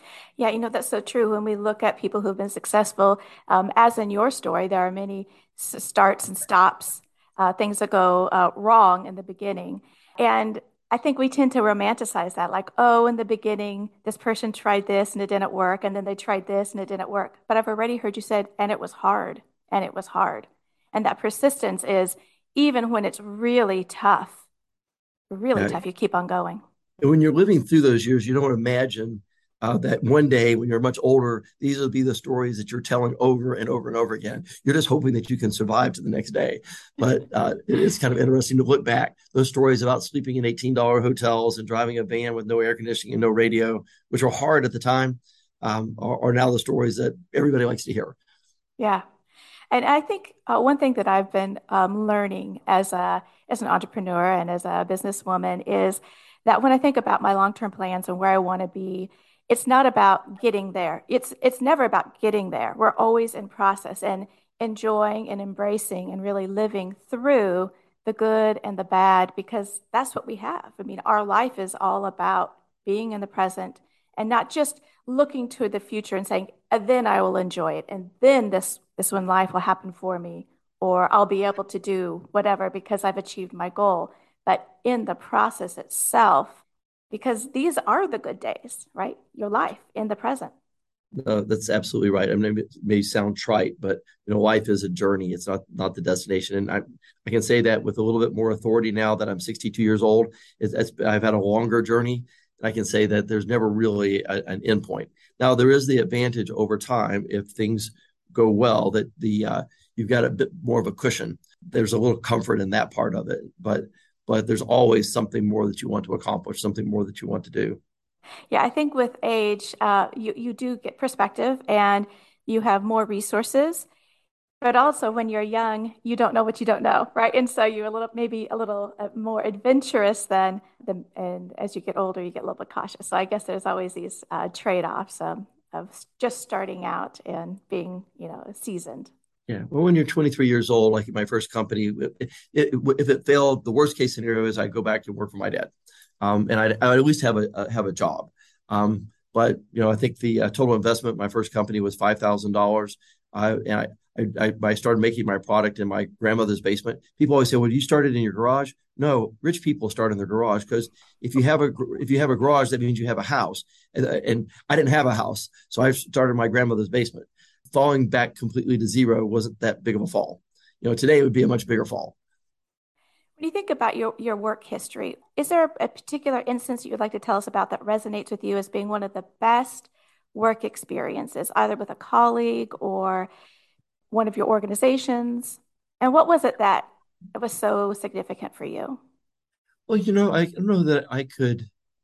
Yeah, you know, that's so true. When we look at people who've been successful, um, as in your story, there are many starts and stops. uh, things that go uh, wrong in the beginning. And I think we tend to romanticize that, like, oh, in the beginning, this person tried this and it didn't work, and then they tried this and it didn't work. But I've already heard you said, and it was hard, and it was hard. And that persistence is even when it's really tough, really tough, you keep on going. And when you're living through those years, you don't imagine uh, that one day when you're much older, these will be the stories that you're telling over and over and over again. You're just hoping that you can survive to the next day. But uh, it is kind of interesting to look back. Those stories about sleeping in $18 hotels and driving a van with no air conditioning and no radio, which were hard at the time, um, are, are, now the stories that everybody likes to hear. Yeah. And I think uh, one thing that I've been um, learning as a as an entrepreneur and as a businesswoman is that when I think about my long term plans and where I want to be, it's not about getting there. It's it's never about getting there. We're always in process and enjoying and embracing and really living through the good and the bad because that's what we have. I mean, our life is all about being in the present and not just looking to the future and saying, and then I will enjoy it, and then this this when life will happen for me, or I'll be able to do whatever because I've achieved my goal. But in the process itself, because these are the good days, right? Your life in the present. Uh, that's absolutely right. I mean, it may sound trite, but you know, life is a journey. It's not not the destination. And I I can say that with a little bit more authority now that I'm 62 years old. It's, it's I've had a longer journey. and I can say that there's never really a, an endpoint. Now there is the advantage over time if things go well that the uh, you've got a bit more of a cushion. There's a little comfort in that part of it, but but there's always something more that you want to accomplish, something more that you want to do. Yeah, I think with age, uh, you you do get perspective and you have more resources. But also, when you're young, you don't know what you don't know, right? And so you're a little, maybe a little uh, more adventurous than, the, and as you get older, you get a little bit cautious. So I guess there's always these uh, trade-offs um, of just starting out and being, you know, seasoned. Yeah. Well, when you're 23 years old, like my first company, it, it, if it failed, the worst case scenario is I go back to work for my dad, um, and I'd, I'd, at least have a, a have a job. Um, but you know, I think the uh, total investment my first company was five thousand dollars, uh, and I, I, I started making my product in my grandmother's basement. People always say, "Well, you started in your garage." No, rich people start in their garage because if you have a if you have a garage, that means you have a house. And, and I didn't have a house, so I started my grandmother's basement falling back completely to zero wasn't that big of a fall. You know, today it would be a much bigger fall. When you think about your, your work history, is there a particular instance you would like to tell us about that resonates with you as being one of the best work experiences, either with a colleague or one of your organizations? And what was it that was so significant for you? Well, you know, I don't know that I could